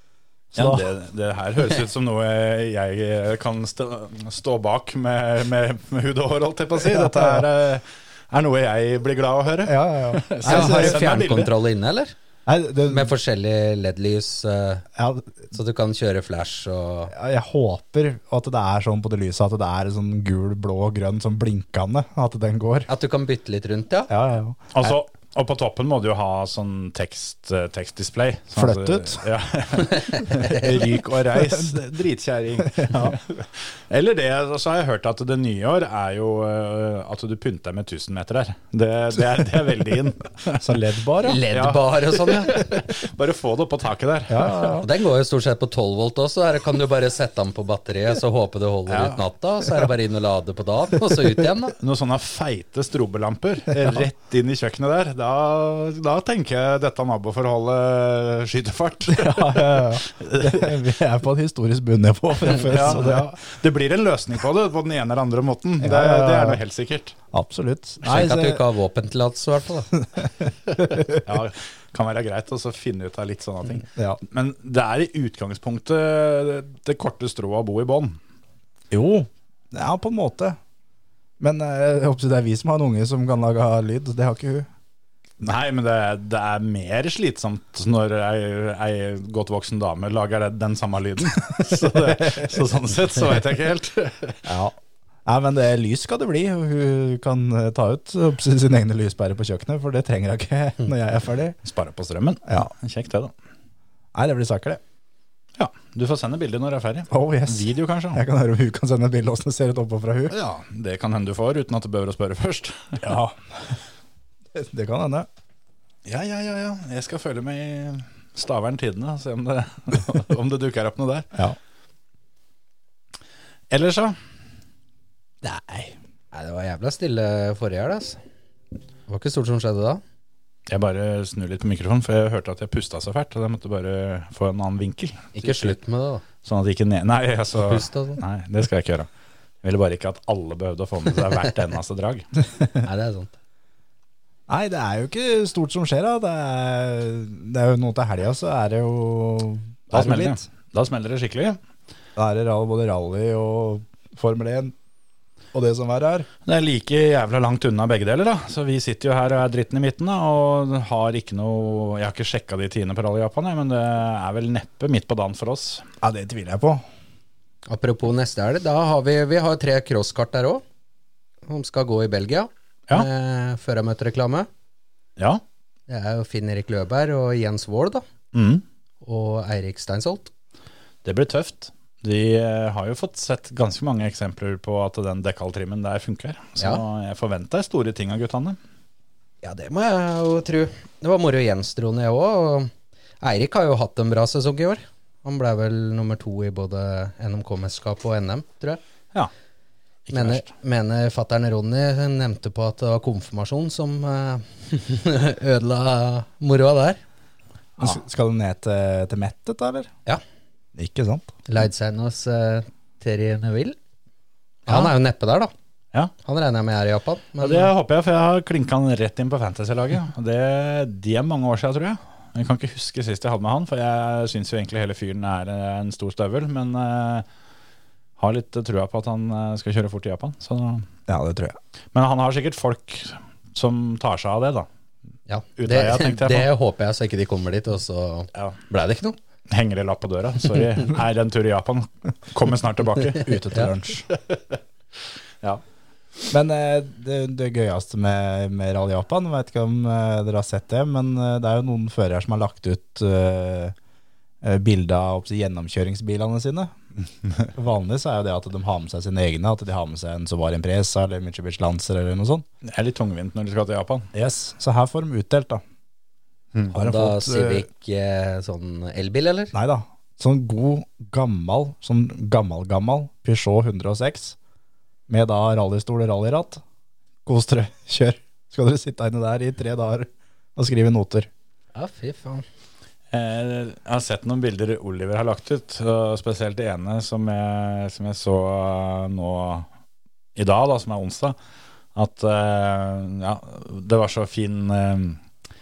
Så ja, da- det, det her høres ut som noe jeg kan stå, stå bak med, med, med hud og hår, holdt jeg på å si. Dette er, eh, er noe jeg blir glad av å høre. Ja, ja, ja. Nei, Ja, har du så- send meg bildet. fjernkontroll inne, eller? Nei, det, Med forskjellig LED-lys, eh, ja, så du kan kjøre flash og jeg håper at det er sånn på det lyset, at det er sånn gul, blå og grønn som blinkende, at den går. At du kan bytte litt rundt, ja. Ja, ja, ja. Og så- Altså, og på toppen må du jo ha sånn tekst, eh, tekstdisplay. Sånn at- Fløtt ut. Ja. Ryk og reis. Dritkjerring. Eller det, og så har jeg hørt at det nye år er jo eh, at du pynter deg med 1000 meter her. Det, det, er, det er veldig inn. Så leddbar, ja. LED-bar og sånn, ja. Bare få det opp på taket der. Ja, ja, ja. Og den går jo stort sett på 12 volt også. Der kan du bare sette den på batteriet, så håpe det holder ut natta. Og så er det bare inn og lade på dagen, og så ut igjen, da. Noen sånne feite strobelamper eh, rett inn i kjøkkenet der. Da, da tenker jeg dette naboforholdet skyter fart. Ja, ja, ja. Det- Vi er på et historisk bunnivå fra før, Ja, så det, sånn. ja. Det blir en løsning på det, på den ene eller andre måten. Det, ja, ja. det er noe helt sikkert. absolutt. Sjekk at du så- ikke har våpentillatelse, i hvert fall. da. Ja, kan være greit å så finne ut av litt sånne ting. Ja. Men det er i utgangspunktet det, det korte strået å bo i bånn. Jo, ja, på en måte. Men eh, jeg håper det er vi som har en unge som kan lage lyd. Det har ikke hun. Nei, men det, det er mer slitsomt når ei, ei godt voksen dame lager det, den samme lyden. Så, det, så sånn sett så veit jeg ikke helt. Ja. Nei, men det, lys skal det bli. og Hun kan eh, ta ut jeg håper sine egne lyspærer på kjøkkenet, for det trenger hun ikke når jeg er ferdig. Spare på strømmen. Ja. Kjekt det, da. Nei, det blir saker, det. Ja, Du får sende bilde når du er ferdig. Oh yes. Video, kanskje. Jeg kan høre om hun kan sende et bilde åssen det ser ut oppå fra hun. Ja, Det kan hende du får, uten at du behøver å spørre først. Ja. Det kan hende. Ja, ja, ja, ja. Jeg skal følge med i Stavern Tidende, og se om det, om det dukker opp noe der. Ja. Ellers, så. Nei. Nei, det var jævla stille forrige helg, altså. Det var ikke stort som skjedde da. Jeg bare snur litt på mikrofonen, for jeg hørte at jeg pusta så fælt. Og jeg måtte bare få en annen vinkel. Ikke slutt med det, da. Sånn at det ikke ned... Nei, altså, Pust og sånn. nei, det skal jeg ikke gjøre. Jeg ville bare ikke at alle behøvde å få med seg hvert eneste drag. Nei, det er sant. Nei, det er jo ikke stort som skjer, da. Det er, det er jo nå til helga, så er det jo Da er jo smeller litt. det. Da smeller det skikkelig. Da er det ra- både rally og Formel 1 og det som verre er. Det er like jævla langt unna begge deler, da. Så vi sitter jo her og er dritten i midten, da. Og har ikke noe Jeg har ikke sjekka de tidene på Rally Japan, jeg, men det er vel neppe midt på dagen for oss. Ja, det tviler jeg på. Apropos neste helg, da har vi, vi har tre crosskart der òg. Som skal gå i Belgia. Ja. Eh, før jeg møtte reklame. Ja. Det er jo Finn-Erik Løberg og Jens Wold, da. Mm. Og Eirik Steinsholt. Det blir tøft. De eh, har jo fått sett ganske mange eksempler på at den dekkaltrimmen der funker. Så Ja. jeg forventer store ting av guttene. Ja, det må jeg jo tro. Det var moro Jens dro ned òg. Og Eirik har jo hatt en bra sesong i år. Han ble vel nummer to i både NMK-mesterskapet og NM, tror jeg. Ja. Ikke Mener, verst. mener fattern Ronny nevnte på at det var konfirmasjon som eh, ødela moroa der. Men s- eh, Skal du ned til, til Mett, dette, eller? Ja. Ikke sant? Leidseinas uh, Terje Neville. Ja, Han er jo neppe der, da. Ja. Han regner jeg med er i Japan. Ja, Men det håper jeg, for jeg har klinka han rett inn på Fantasy-laget. Og Det, det er mange år siden, tror jeg. Jeg kan ikke huske sist jeg hadde med han, for jeg syns jo egentlig hele fyren er eh, en stor støvel. Men eh, har litt trua på at han eh, skal kjøre fort i Japan. Så. Ja, det tror jeg. Men han har sikkert folk som tar seg av det, da. ja, det, Utøya, tenkte jeg på. det håper jeg, så ikke de kommer dit, og så Ja. blei det ikke noe. Henger det lapp på døra? Sorry, er en tur i Japan. Kommer snart tilbake. Ute til lunsj. Ja. Men eh, det, det gøyeste med, med Rally Japan, vet ikke om eh, dere har sett det, men eh, det er jo noen førere som har lagt ut eh, eh, bilde av oppsi, gjennomkjøringsbilene sine. Vanlig så er jo det at de har med seg sine egne, at de har med seg en Subaru Impresa eller Mitsubishi Lancer eller noe sånt. Det er litt tungvint når du skal til Japan. Yes, Så her får de utdelt, da. Har de Da fått, eh, Civic eh, sånn elbil, eller? Nei da. Sånn god, gammal, sånn gammal-gammal Peugeot 106 med da rallystol og rallyratt. Kos dere, kjør. Skal dere sitte inne der i tre dager og skrive noter. Ja, fy faen. Eh, Jeg har sett noen bilder Oliver har lagt ut, og spesielt det ene som jeg, som jeg så eh, nå i dag, da, som er onsdag. At eh, ja, det var så fin eh,